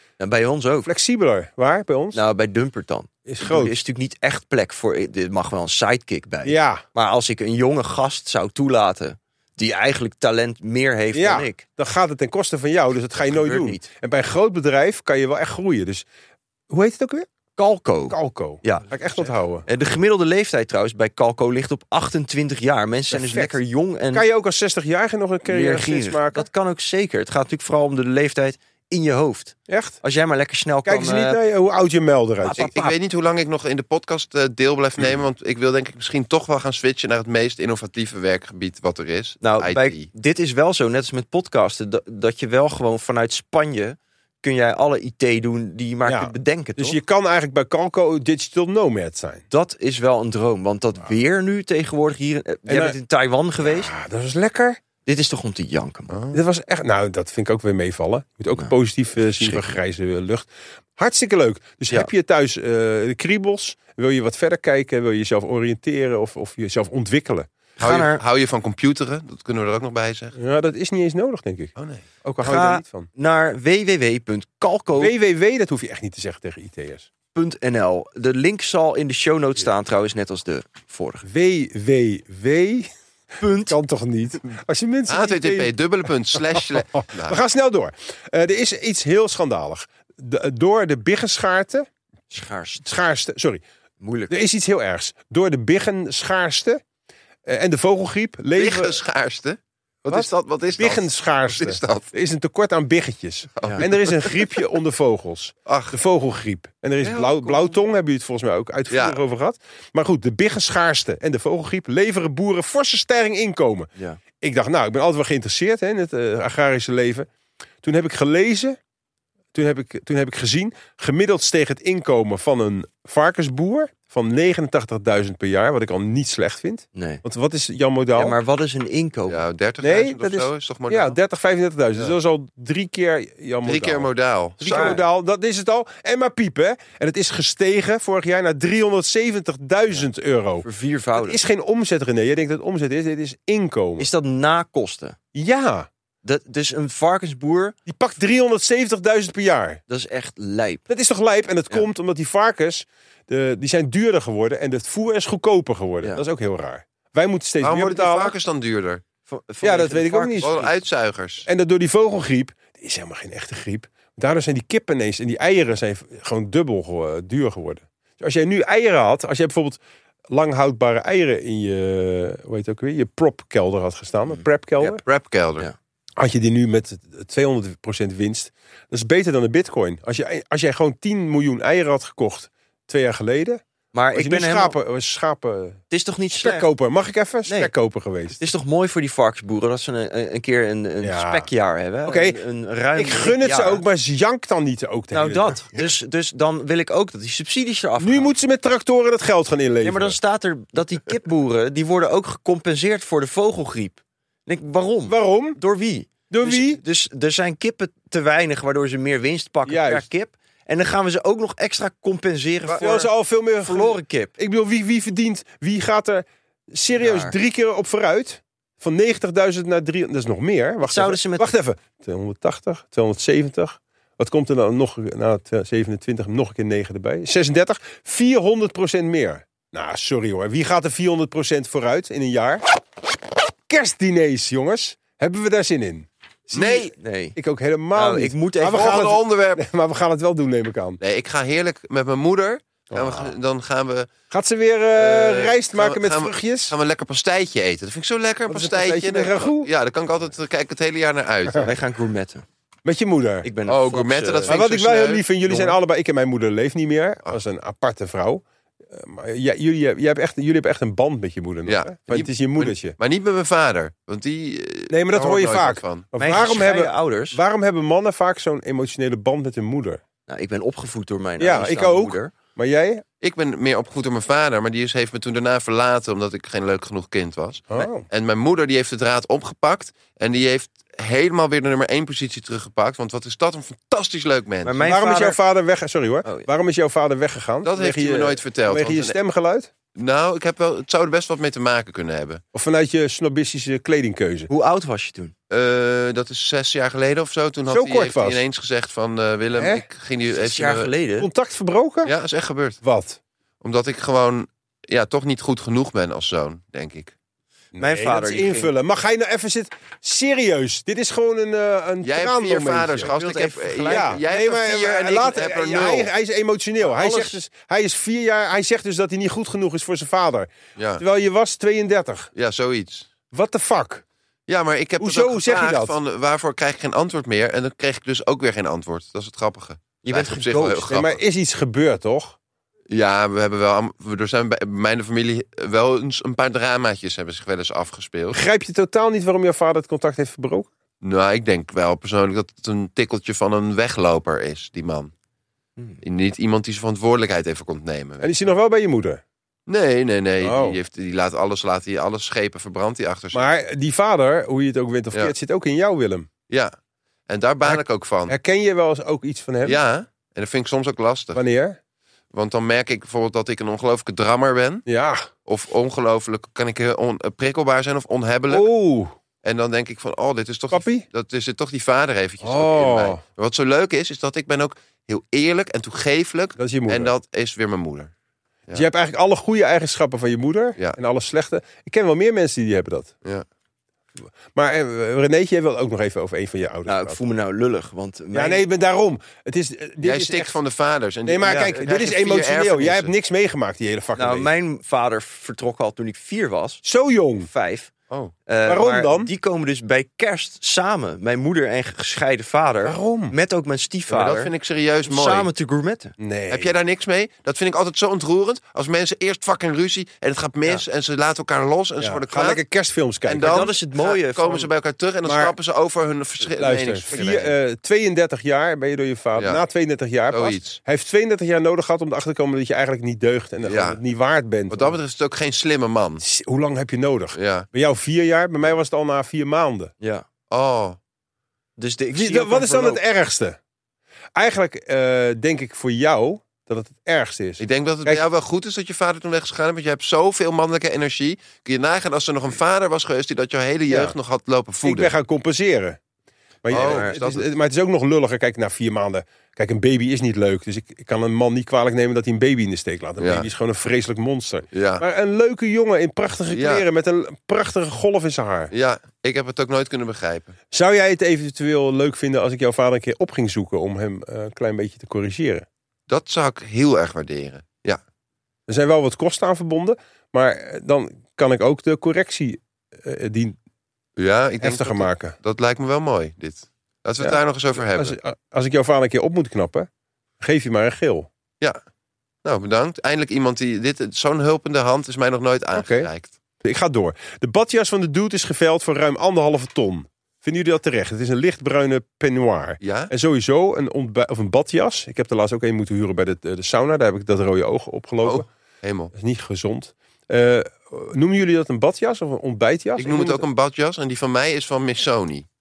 En bij ons ook. flexibeler. Waar? Bij ons? Nou, bij Dumpert dan. is Er is groot. natuurlijk niet echt plek voor. eh, Er mag wel een sidekick bij. Ja, Maar als ik een jonge gast zou toelaten. die eigenlijk talent meer heeft Ja, dan ik. dan gaat het ten koste van jou. Dus dat ga je nooit gebeurt doen. niet. En bij een groot bedrijf kan je wel echt groeien. Dus hoe heet het ook weer? Calco. Calco. Ja. Ga ik echt onthouden. Eh, De gemiddelde leeftijd trouwens bij Calco ligt op 28 jaar. Mensen zijn dus Perfect. lekker jong en Kan je ook als 60-jarige nog een carrière switch leergierig. maken? Dat kan ook zeker. Het gaat natuurlijk vooral om de leeftijd in je hoofd. Echt? Als jij maar lekker snel Kijken ze kan... niet eh, Ah, naar je, hoe oud je melder eruit ziet? Ik, ik weet niet hoe lang ik nog in de podcast eh, deel blijf nemen. Want ik wil denk ik misschien toch wel gaan switchen naar het meest innovatieve werkgebied wat er is. Nou, IT. bij, dit is wel zo, net als met podcasten, dat, dat je wel gewoon vanuit Spanje kun jij alle IT doen die je maar Ja, kunt bedenken, Dus toch? je kan eigenlijk bij Calco digital nomad zijn. Dat is wel een droom, want dat weer nu tegenwoordig hier... eh, Jij dan- bent in Taiwan geweest. Ah, dat was lekker. Dit is toch om te janken, man. Dit was echt, nou, dat vind ik ook weer meevallen. Je moet ook Ja. positief eh, zien van Schrikken. grijze eh, lucht. Hartstikke leuk. Dus Ja. heb je thuis eh, de kriebels? Wil je wat verder kijken? Wil je jezelf oriënteren of, of jezelf ontwikkelen? hou, je, Ga naar- hou je van computeren? Dat kunnen we er ook nog bij zeggen. Ja, dat is niet eens nodig, denk ik. Oh nee. Ook al hou je Ga daar niet van. naar www.calco.nl. WWW, dat hoef je echt niet te zeggen tegen IT'ers. De link zal in de show notes staan, trouwens, net als de vorige. WWW. Kan toch niet? Als je mensen. http dubbele punt slash slash- We Nou, gaan snel door. Eh, er is iets heel schandalig. De- door de biggenschaarte, Schaars. schaarste, sorry, Moeilijk. Er is iets heel ergs. Door de biggenschaarste eh, en de vogelgriep leven... biggenschaarste. Wat, Wat? is dat? Wat is dat? Biggenschaarste. Wat is dat? Oh. Er is een tekort aan biggetjes. Ja. En er is een griepje onder vogels. Ach. De vogelgriep. En er is blauw, blauwtong, hebben jullie het volgens mij ook uitvoerig Ja. over gehad. Maar goed, de biggenschaarste en de vogelgriep leveren boeren forse stijging inkomen. Ja. Ik dacht, nou, ik ben altijd wel geïnteresseerd hè, in het eh, agrarische leven. Toen heb ik gelezen, toen heb ik, toen heb ik gezien, gemiddeld steeg het inkomen van een varkensboer van 89.000 per jaar, wat ik al niet slecht vind. Nee. Want wat is Jan Modaal? Ja, maar wat is een inkomen? Ja, 30.000 Nee, of dat is- zo is toch modaal? Ja, 30, 35.000. Dus dat is al drie keer Jan Drie keer Modaal. modaal. Drie keer modaal, dat is het al. En maar piepen. En het is gestegen vorig jaar naar 370.000 euro. Het Verviervoudig. is geen omzet, René. Jij denkt dat het omzet is. Dit is inkomen. Is dat na kosten? Ja, Dat, dus een varkensboer, die pakt 370.000 per jaar. dat is echt lijp. Dat is toch lijp? En dat Ja. komt omdat die varkens, de, die zijn duurder geworden en het voer is goedkoper geworden. Ja. Dat is ook heel raar. Wij moeten steeds Waarom meer worden die betalen. varkens dan duurder? Van- Ja, vanwege dat de weet ik ook varkens. niet. Gewoon Uitzuigers. En dat door die vogelgriep, die is helemaal geen echte griep. Daardoor zijn die kippen ineens en die eieren zijn gewoon dubbel ge- eh, duur geworden. Dus als jij nu eieren had, als jij bijvoorbeeld lang houdbare eieren in je, hoe heet het ook weer, je propkelder had gestaan, een prepkelder, Rapkelder. Ja. had je die nu met 200% winst. Dat is beter dan de bitcoin. Als, je, als jij gewoon 10 miljoen eieren had gekocht twee jaar geleden, Maar ik ik ben ben een helemaal... schapen, eh, schapen Het is toch niet slecht? spekkoper. Mag ik even? Spekkoper Het geweest. is toch mooi voor die varkensboeren dat ze een- een, een keer een, een Ja. spekjaar hebben? Oké, Een, een ruim Ik gun het ze jaar. ook, maar ze jankt dan niet ook de Nou hele dag. dat. Dus, dus dan wil ik ook dat die subsidies eraf Nu gaan. moeten ze met tractoren dat geld gaan inleveren. Ja, maar dan staat er dat die kipboeren, die worden ook gecompenseerd voor de vogelgriep. Ik denk, waarom? Waarom? Door wie? Door Dus- wie? Dus, er zijn kippen te weinig, waardoor ze meer winst pakken per Juist. kip. En dan gaan we ze ook nog extra compenseren Terwijl voor ze al veel meer verloren kip. Ik bedoel, wie, wie verdient? Wie gaat er serieus Daar. drie keer op vooruit? Van 90.000 naar 300. Dat is nog meer. Wacht Zouden even. ze met- Wacht even. 280, 270. Wat komt er dan nog na 27? Nog een keer 9 erbij. 36. 400 meer. Nou, sorry hoor. Wie gaat er 400 vooruit in een jaar? kerstdiners, jongens. Hebben we daar zin in? Nee, Nee. Ik ook helemaal Nou, niet. ik moet maar even we gaan volgende het, onderwerp. Maar we gaan het wel doen, neem ik aan. Nee, ik ga heerlijk met mijn moeder. Gaan we, ge- dan gaan we, Gaat ze weer Oh. eh, Eh, rijst gaan we- maken met gaan we- vruchtjes? gaan we lekker pastijtje eten. Dat vind ik zo lekker, Wat is een pastijtje. pastijtje met ragout? Ja, daar kan ik altijd, daar kijk ik het hele jaar naar uit. Wij gaan gourmetten. Met je moeder. Ik ben Oh, een Fox, gourmetten, eh, dat maar vind wat ik ik zo wel heel sneu, lief vind, jullie zijn jongen. allebei... Ik en mijn moeder leeft niet meer. Dat is een aparte vrouw. Eh, maar ja, jullie, jij hebt echt, jullie hebben echt een band met je moeder nog, Ja. hè? Want het is je Maar- moedertje. Maar niet met mijn vader. Want die. eh, Nee, maar dat daar hoor je ik nooit vaak. Van. Maar Mijn waarom gescheiden hebben, ouders. waarom hebben mannen vaak zo'n emotionele band met hun moeder? Nou, ik ben opgevoed door mijn Ja, alleenstaande ik ook. moeder. Maar jij? Ik ben meer opgevoed door mijn vader, maar die is, heeft me toen daarna verlaten omdat ik geen leuk genoeg kind was. Oh. En mijn moeder die heeft de draad opgepakt en die heeft helemaal weer de nummer 1 positie teruggepakt. Want wat is dat een fantastisch leuk mens. Maar mijn waarom is vader- jouw vader weg? Sorry hoor. Oh, ja. Waarom is jouw vader weggegaan? Dat heeft Vanwege hij me je- nooit verteld. Vanwege je want- stemgeluid? Nou, ik heb wel, het zou er best wat mee te maken kunnen hebben. Of vanuit je snobistische kledingkeuze? Hoe oud was je toen? Eh, dat is zes jaar geleden of zo. Toen had Zo hij, kort heeft hij vast. ineens gezegd van eh, Willem, Hè? ik ging die... Zes heeft hij jaar me- geleden? Contact verbroken? Ja, is echt gebeurd. Wat? Omdat ik gewoon ja, toch niet goed genoeg ben als zoon, denk ik. Mijn vader dat is die ging- invullen. Mag jij nou even zitten? Serieus, dit is gewoon een, eh een Jij hebt vier traanmomentje. vaders, gast. Ik het heb, even eh, vergelijken. jij, jij hebt er maar- vier maar en ik later- heb er ja, hij, nul. hij is emotioneel. Hij, Alles- zegt dus, hij is vier jaar. Hij zegt dus dat hij niet goed genoeg is voor zijn vader. Ja, Terwijl je was 32. ja, zoiets. What the fuck? Ja, maar ik heb het Hoezo ook zeg je gevraagd dat? van eh, waarvoor krijg ik geen antwoord meer? En dan kreeg ik dus ook weer geen antwoord. Dat is het grappige. Je Dat bent is op zich wel heel geghost. Nee, Grappig. maar er is iets gebeurd, toch? Ja, we hebben wel, am- we- er zijn bij bij mijn familie wel eens een paar dramaatjes hebben zich wel eens afgespeeld. Begrijp je totaal niet waarom jouw vader het contact heeft verbroken? Nou, ik denk wel persoonlijk dat het een tikkeltje van een wegloper is, die man. Hmm. Niet iemand die zijn verantwoordelijkheid even komt nemen. En is hij nog wel bij je moeder? Nee, nee, nee. Oh. Die, heeft, die laat alles, laat die alles schepen, verbrandt die achter zich. Maar die vader, hoe je het ook wint of Ja. keert, zit ook in jou, Willem. Ja, en daar baan ik ook van. Herken je wel eens ook iets van hem? Ja, en dat vind ik soms ook lastig. Wanneer? Want dan merk ik bijvoorbeeld dat ik een ongelooflijke drammer ben. Ja. Of ongelooflijk, kan ik heel on- eh, prikkelbaar zijn of onhebbelijk. Oeh. En dan denk ik van, oh, dit is toch, Oh. Papi? dat is het toch die vader eventjes ook in Oh. mij. Maar Wat zo leuk is, is dat ik ben ook heel eerlijk en toegefelijk. Dat is je moeder. En dat is weer mijn moeder. Dus je hebt eigenlijk alle goede eigenschappen van je moeder Ja. en alle slechte. Ik ken wel meer mensen die die hebben dat. Ja. Maar eh, Renéetje, jij wil ook nog even over een van je ouders. Nou, ik praten. voel me nou lullig, want ja, mijn- nee, maar daarom. Het is, eh, dit Jij is stikt echt- van de vaders. En Nee, maar ja, dan kijk, dit krijg is je vier emotioneel. Jij erfenissen. hebt niks meegemaakt die hele fucking nou, leven. mijn vader vertrok al toen ik vier was, Zo jong. vijf. Oh. Eh, Waarom maar dan? Die komen dus bij kerst samen, mijn moeder en gescheiden vader, Waarom? met ook mijn Ja, maar stiefvader, dat vind ik serieus mooi. samen te gourmetten. Nee. Heb jij daar niks mee? Dat vind ik altijd zo ontroerend. Als mensen eerst fucking ruzie en het gaat mis en ze laten elkaar los en ze Ja, worden Ga kwaad. lekker kerstfilms en kijken. dan dat is het mooie gaan- komen van- ze bij elkaar terug en dan Maar- schrappen ze over hun verschillende Luister, meningsverschillen. vier, eh, 32 jaar ben je door je vader. Ja. Na 32 jaar pas. Zoiets. Hij heeft 32 jaar nodig gehad om erachter te komen dat je eigenlijk niet deugt. En dat Ja. je het niet waard bent. Wat dat betreft is het ook geen slimme man. Hoe lang heb je nodig? Ja. Bij jou vier jaar, bij mij was het al na vier maanden. Ja. Oh. Dus de, ik Wie- zie ook wat een is dan het verloop. ergste? Eigenlijk eh, denk ik voor jou dat het het ergste is. Ik denk dat het bij Kijk- jou wel goed is dat je vader toen weg is gegaan. Want je hebt zoveel mannelijke energie. Kun je nagaan als er nog een vader was geweest die dat jouw hele jeugd nog had lopen Ik ben voeden. gaan compenseren. Maar, je- eh, Oh, het is dat is- het? maar het is ook nog lulliger. Kijk, na vier maanden. Kijk, een baby is niet leuk. Dus ik, ik kan een man niet kwalijk nemen dat hij een baby in de steek laat. Een Ja. baby is gewoon een vreselijk monster. Ja. Maar een leuke jongen in prachtige Ja. kleren met een prachtige golf in zijn haar. ja, ik heb het ook nooit kunnen begrijpen. Zou jij het eventueel leuk vinden als ik jouw vader een keer op ging zoeken om hem eh, een klein beetje te corrigeren? Dat zou ik heel erg waarderen. Ja. Er zijn wel wat kosten aan verbonden, maar eh, dan kan ik ook de correctie eh, die Ja, ik denk heftiger dat, maken. dat lijkt me wel mooi, dit. Laten we het Ja. daar nog eens over hebben. Als, als ik jouw vader een keer op moet knappen, geef je maar een geel. Nou, bedankt. Eindelijk iemand die dit... Zo'n hulpende hand is mij nog nooit aangereikt. Ik ga door. De badjas van de dude is geveild voor ruim anderhalve ton. Vinden jullie dat terecht? Het is een lichtbruine peignoir. Ja? En sowieso een, ontbij- of een badjas. Ik heb er laatst ook een moeten huren bij de, de sauna. Daar heb ik dat rode oog opgelopen. Oh, hemel. Dat is niet gezond. Eh, noemen jullie dat een badjas of een ontbijtjas? Ik noem het ook een badjas en die van mij is van Missoni.